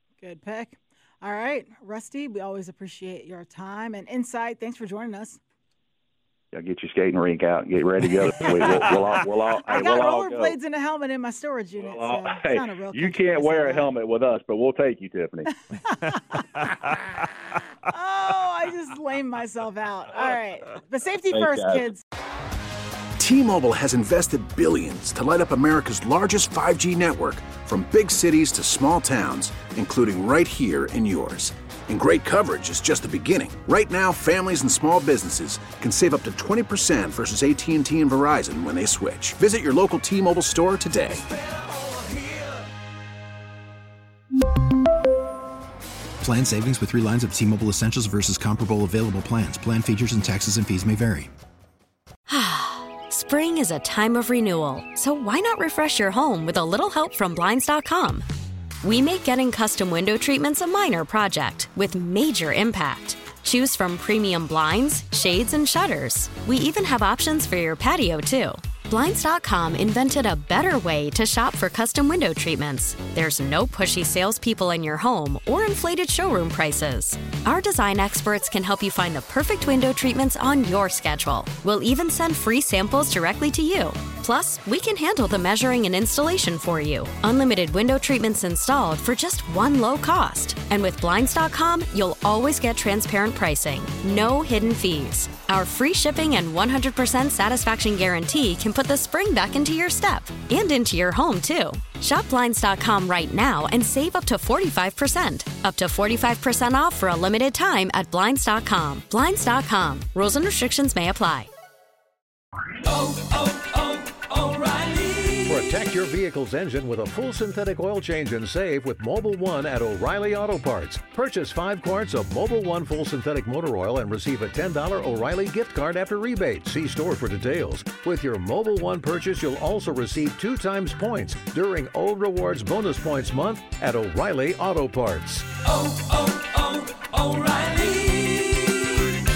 Good pick. All right, Rusty, we always appreciate your time and insight. Thanks for joining us. I'll get your skating rink out and get ready to go. we'll, we'll, all, we'll all, I hey, got we'll rollerblades and a helmet in my storage unit. We'll all, so hey, you can't wear a helmet with us, but we'll take you, Tiffany. oh, I just lamed myself out. All right. But safety Thanks, first, guys. kids. T-Mobile has invested billions to light up America's largest 5G network from big cities to small towns, including right here in yours. And great coverage is just the beginning. Right now, families and small businesses can save up to 20% versus AT&T and Verizon when they switch. Visit your local T-Mobile store today. Plan savings with three lines of T Mobile Essentials versus comparable available plans. Plan features and taxes and fees may vary. Spring is a time of renewal, so why not refresh your home with a little help from Blinds.com? We make getting custom window treatments a minor project with major impact. Choose from premium blinds, shades, and shutters. We even have options for your patio, too. Blinds.com invented a better way to shop for custom window treatments. There's no pushy salespeople in your home or inflated showroom prices. Our design experts can help you find the perfect window treatments on your schedule. We'll even send free samples directly to you. Plus, we can handle the measuring and installation for you. Unlimited window treatments installed for just one low cost. And with Blinds.com, you'll always get transparent pricing, no hidden fees. Our free shipping and 100% satisfaction guarantee can put the spring back into your step and into your home, too. Shop Blinds.com right now and save up to 45%. Up to 45% off for a limited time at Blinds.com. Blinds.com. Rules and restrictions may apply. Oh, oh. Protect your vehicle's engine with a full synthetic oil change and save with Mobil One at O'Reilly Auto Parts. Purchase five quarts of Mobil One full synthetic motor oil and receive a $10 O'Reilly gift card after rebate. See store for details. With your Mobil One purchase, you'll also receive two times points during O Rewards Bonus Points Month at O'Reilly Auto Parts. Oh, oh, oh,